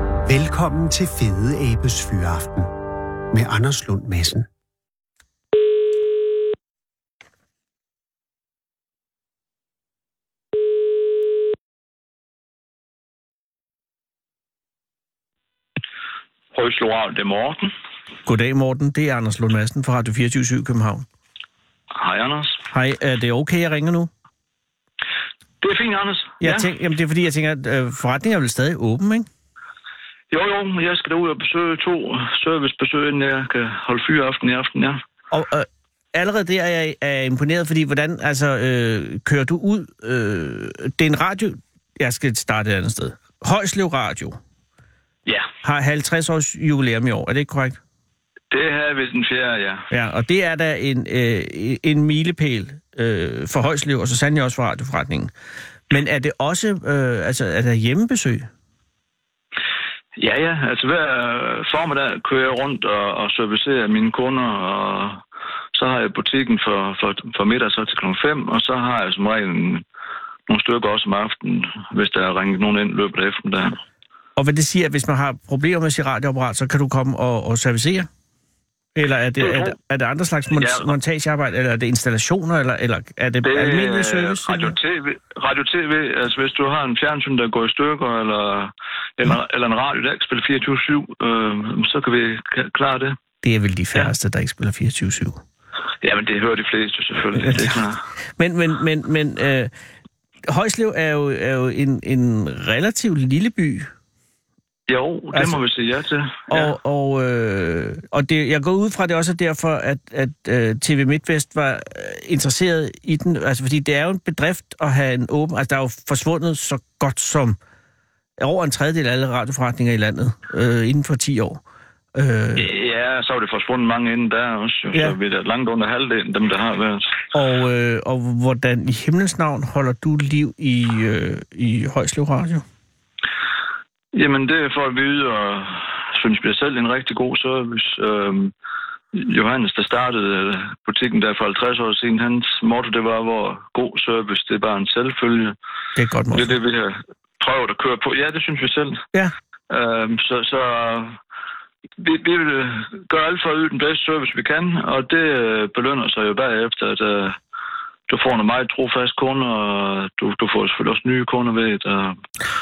Velkommen til Fede Abes Fyraften med Anders Lund Madsen. Højs Loral, det er Morten. Goddag, Morten. Det er Anders Lund Madsen fra Radio 24 København. Hej, Anders. Hej, er det okay, jeg ringer nu? Det er fint, Anders. Jeg Tænk, jamen, det er fordi, jeg tænker, at øh, forretningen er vel stadig åben, ikke? Jo, jo, men jeg skal derud og besøge to servicebesøg, inden jeg kan holde fyraften i aften, ja. Og øh, allerede der er jeg er jeg imponeret, fordi hvordan, altså, øh, kører du ud? Øh, det er en radio... Jeg skal starte et andet sted. Højslev Radio Ja, har 50 års jubilæum i år, er det ikke korrekt? det her er ved den fjerde, ja. Ja, og det er da en, øh, en milepæl øh, for Højslev, og så sandelig også for radioforretningen. Men er det også, øh, altså, er der hjemmebesøg? Ja, ja, altså hver øh, formiddag kører jeg rundt og, og servicerer mine kunder, og så har jeg butikken for, for, for middag så til kl. 5, og så har jeg som regel en- nogle stykker også om aftenen, hvis der er ringet nogen ind i løbet af eftermiddagen. Og hvad det siger, at hvis man har problemer med sit radioapparat, så kan du komme og, og servicere? Eller er det, Det er, tror- det, er det andre slags mon- Ja. montagearbejde, eller er det installationer, eller, eller er Det det, det er øh, almindelig service? Radio eller? TV, radio TV, altså hvis du har en fjernsyn, der går i stykker, eller, eller, Mm. eller en radio, der ikke spiller 24-7, øh, så kan vi k- klare det. Det er vel de færreste, der ikke spiller 24-7. Jamen, det hører de fleste selvfølgelig. Det er klart. Men, men, men, men øh, Højslev er jo, er jo en, en relativt lille by, Jo, det Altså- må vi sige ja til. og, Ja. ja. og, øh, og det, jeg går ud fra, at det også er derfor, at, at øh, TV MidtVest var øh, interesseret i den. Altså, fordi det er jo en bedrift at have en åben... Altså, der er jo forsvundet så godt som over en tredjedel af alle radioforretninger i landet øh, inden for 10 år. Øh, Ja, så er det forsvundet mange inden der også. jo. Ja. Så vi er da langt under halvdelen, dem der har været. og, øh, og hvordan i himlens navn holder du liv i, øh, i Højslev Radio? Jamen, det får vi vide, og synes vi selv en rigtig god service. Øhm, Johannes, der startede øh, butikken der for 50 år siden, hans motto, det var, hvor god service, det er bare en selvfølge. Det er godt, Det er Morten. det, vi har prøvet at køre på. Ja, det synes vi selv. Ja. Øhm, så så vi, vi vil øh, gøre alt for at yde den bedste service, vi kan, og det øh, belønner sig jo bagefter, at øh, du får nogle meget trofaste kunder, og du, du får selvfølgelig også nye kunder ved det. Og